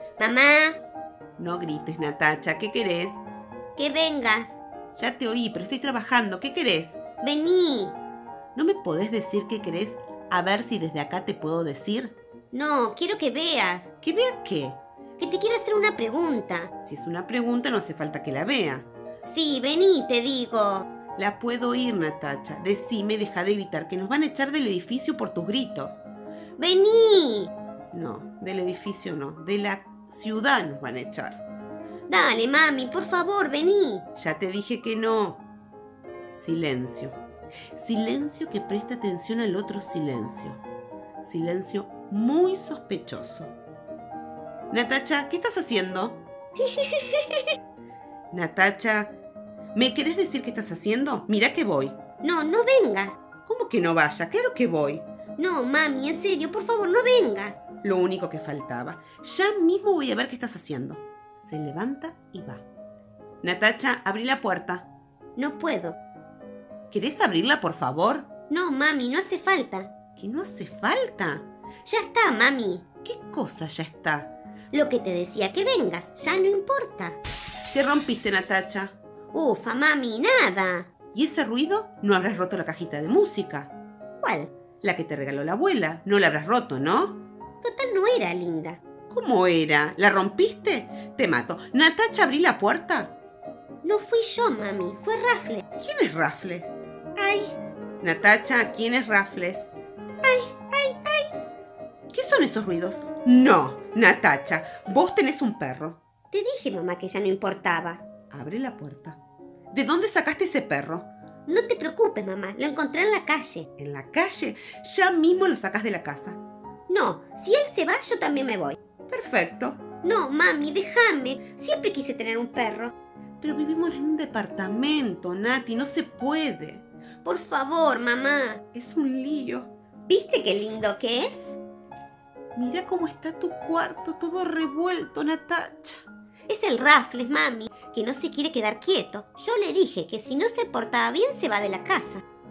Mamá, No grites, Natacha, ¿qué querés? que vengas. Ya te oí, pero estoy trabajando, ¿qué querés? Vení. ¿No me podés decir qué querés? A ver si desde acá te puedo decir. No, quiero que veas. ¿Que vea qué? Que te quiero hacer una pregunta. Si es una pregunta, no hace falta que la vea. Sí, vení, te digo. La puedo oír, Natacha. Decime, deja de gritar, que nos van a echar del edificio por tus gritos. Vení. No, del edificio no, de la ciudad nos van a echar. Dale, mami, por favor, vení. Ya te dije que no. Silencio. Silencio que presta atención al otro silencio. Silencio muy sospechoso. Natacha, ¿qué estás haciendo? Natacha, ¿me querés decir qué estás haciendo? Mira que voy. No, no vengas. ¿Cómo que no vaya? Claro que voy. No, mami, en serio, por favor, no vengas. Lo único que faltaba. Ya mismo voy a ver qué estás haciendo. Se levanta y va. Natacha, abrí la puerta. No puedo. ¿Querés abrirla, por favor? No, mami, no hace falta. Que no hace falta. Ya está, mami. ¿Qué cosa ya está? Lo que te decía que vengas, ya no importa. Te rompiste, Natacha. Ufa, mami, nada. ¿Y ese ruido? No habrás roto la cajita de música. ¿Cuál? La que te regaló la abuela. No la habrás roto, ¿no? Total no era linda. ¿Cómo era? ¿La rompiste? Te mato. Natacha, abrí la puerta. No fui yo, mami, fue Rafle. ¿Quién es Raffles? Ay, Natacha, ¿quién es Raffles? ¡Ay, ay, ay! ¿Qué son esos ruidos? No, Natacha, vos tenés un perro. te dije, mamá, que ya no importaba. Abre la puerta. ¿De dónde sacaste ese perro? No te preocupes, mamá, lo encontré en la calle. ¿En la calle? Ya mismo lo sacás de la casa. No, si él se va, yo también me voy. Perfecto. No, mami, déjame. Siempre quise tener un perro. Pero vivimos en un departamento, Nati, no se puede. Por favor, mamá. Es un lío. ¿Viste qué lindo que es? Mira cómo está tu cuarto, todo revuelto, Natacha. Es el Rafles, mami, que no se quiere quedar quieto. Yo le dije que si no se portaba bien se va de la casa.